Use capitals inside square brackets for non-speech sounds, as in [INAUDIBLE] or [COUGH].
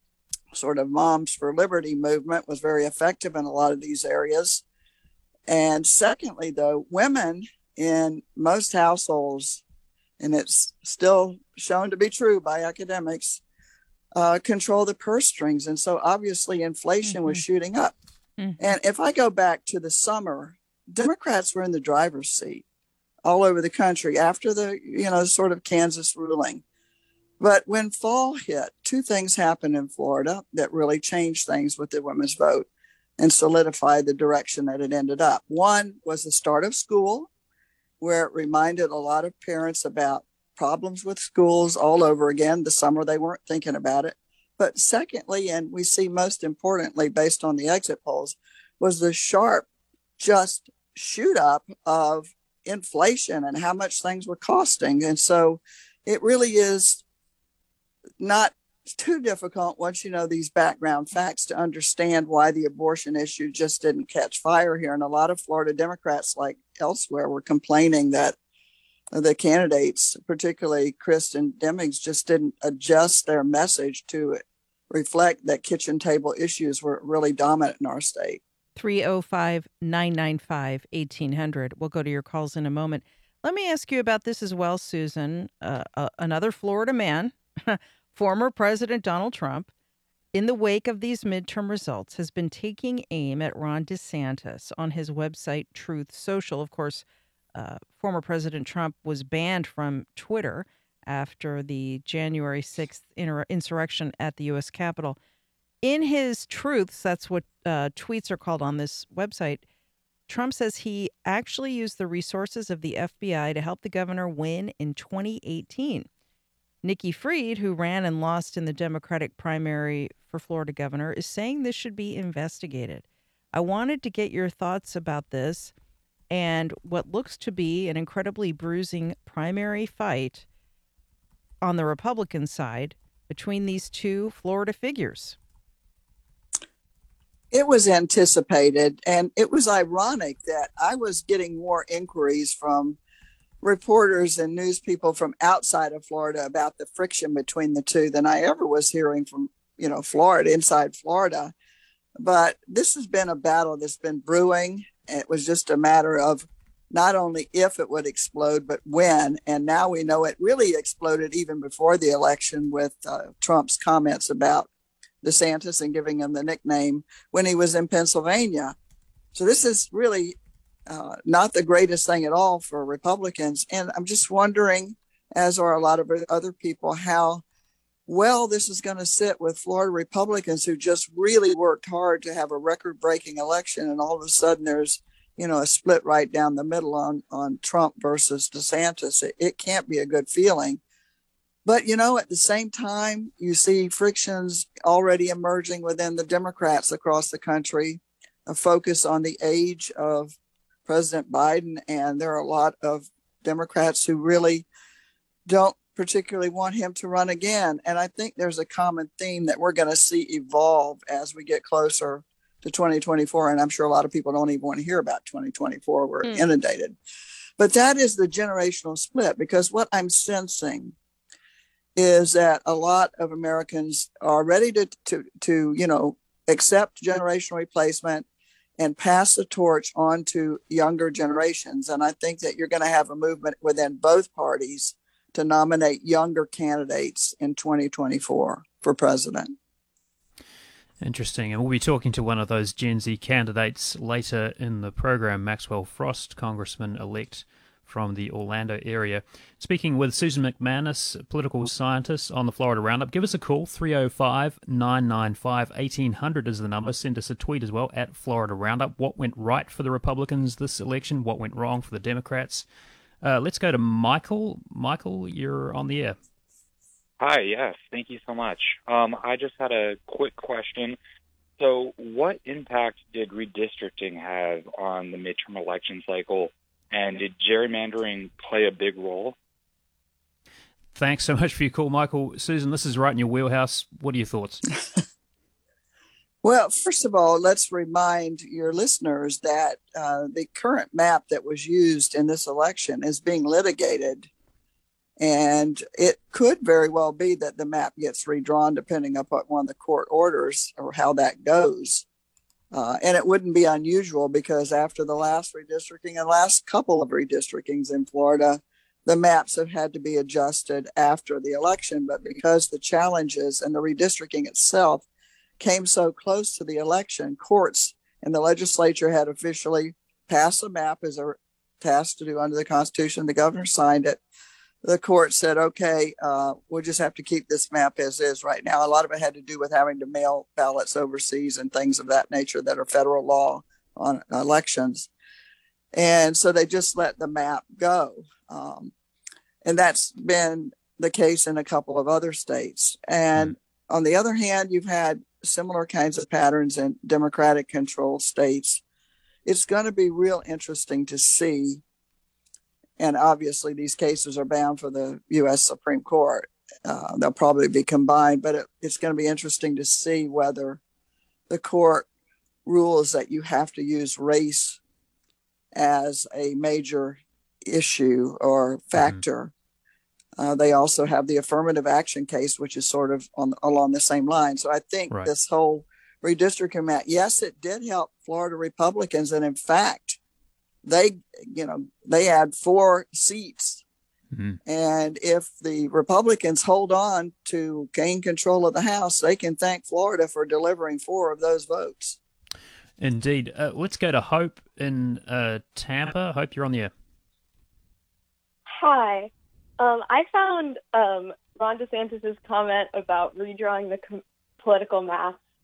sort of moms for liberty movement was very effective in a lot of these areas and secondly though women in most households and it's still shown to be true by academics uh, control the purse strings and so obviously inflation mm-hmm. was shooting up Mm-hmm. And if I go back to the summer, Democrats were in the driver's seat all over the country after the, you know, sort of Kansas ruling. But when fall hit, two things happened in Florida that really changed things with the women's vote and solidified the direction that it ended up. One was the start of school, where it reminded a lot of parents about problems with schools all over again. The summer they weren't thinking about it. But secondly, and we see most importantly based on the exit polls, was the sharp just shoot up of inflation and how much things were costing. And so it really is not too difficult once you know these background facts to understand why the abortion issue just didn't catch fire here. And a lot of Florida Democrats, like elsewhere, were complaining that the candidates, particularly Crist and Demings, just didn't adjust their message to reflect that kitchen table issues were really dominant in our state. 305 995 1800. We'll go to your calls in a moment. Let me ask you about this as well, Susan. Uh, uh, another Florida man, [LAUGHS] former President Donald Trump, in the wake of these midterm results, has been taking aim at Ron DeSantis on his website, Truth Social. Of course, uh, former President Trump was banned from Twitter after the January 6th insurrection at the U.S. Capitol. In his truths, that's what uh, tweets are called on this website, Trump says he actually used the resources of the FBI to help the governor win in 2018. Nikki Fried, who ran and lost in the Democratic primary for Florida governor, is saying this should be investigated. I wanted to get your thoughts about this and what looks to be an incredibly bruising primary fight on the Republican side between these two Florida figures? It was anticipated, and it was ironic that I was getting more inquiries from reporters and news people from outside of Florida about the friction between the two than I ever was hearing from, you know, Florida, inside Florida. But this has been a battle that's been brewing. It was just a matter of not only if it would explode, but when. And now we know it really exploded even before the election with uh, Trump's comments about DeSantis and giving him the nickname when he was in Pennsylvania. So this is really uh, not the greatest thing at all for Republicans. And I'm just wondering, as are a lot of other people, how well this is going to sit with Florida Republicans who just really worked hard to have a record breaking election. And all of a sudden there's you know, a split right down the middle on on Trump versus DeSantis. It, it can't be a good feeling. But you know, at the same time, you see frictions already emerging within the Democrats across the country, a focus on the age of President Biden, and there are a lot of Democrats who really don't particularly want him to run again. And I think there's a common theme that we're going to see evolve as we get closer to 2024. And I'm sure a lot of people don't even want to hear about 2024. We're mm. inundated. But that is the generational split because what I'm sensing is that a lot of Americans are ready to, to, to you know, accept generational replacement and pass the torch on to younger generations. And I think that you're going to have a movement within both parties to nominate younger candidates in 2024 for president. Interesting. And we'll be talking to one of those Gen Z candidates later in the program, Maxwell Frost, Congressman elect from the Orlando area. Speaking with Susan MacManus, political scientist on the Florida Roundup. Give us a call, 305 995 1800 is the number. Send us a tweet as well at Florida Roundup. What went right for the Republicans this election? What went wrong for the Democrats? Uh, let's go to Michael. Michael, you're on the air. Hi, yes, thank you so much. Um, I just had a quick question. So, what impact did redistricting have on the midterm election cycle, and did gerrymandering play a big role? Thanks so much for your call, Michael. Susan, this is right in your wheelhouse. What are your thoughts? [LAUGHS] Well, first of all, let's remind your listeners that uh, the current map that was used in this election is being litigated. And it could very well be that the map gets redrawn depending upon what one of the court orders or how that goes. Uh, and it wouldn't be unusual because after the last redistricting and last couple of redistrictings in Florida, the maps have had to be adjusted after the election. But because the challenges and the redistricting itself came so close to the election, courts and the legislature had officially passed a map as a task to do under the Constitution. The governor signed it. The court said, okay, uh, we'll just have to keep this map as is right now. A lot of it had to do with having to mail ballots overseas and things of that nature that are federal law on elections. And so they just let the map go. Um, and that's been the case in a couple of other states. And mm-hmm. on the other hand, you've had similar kinds of patterns in Democratic controlled states. It's going to be real interesting to see. And obviously, these cases are bound for the U.S. Supreme Court. Uh, they'll probably be combined, but it, it's going to be interesting to see whether the court rules that you have to use race as a major issue or mm-hmm. factor uh, they also have the affirmative action case, which is sort of on along the same line. So I think right. this whole redistricting map, yes, it did help Florida Republicans, and in fact, they you know they had four seats. Mm-hmm. And if the Republicans hold on to gain control of the House, they can thank Florida for delivering four of those votes. Indeed. Uh, let's go to Hope in uh, Tampa. Hope you're on the air. Hi. Um, I found um, Ron DeSantis' comment about redrawing the com- political map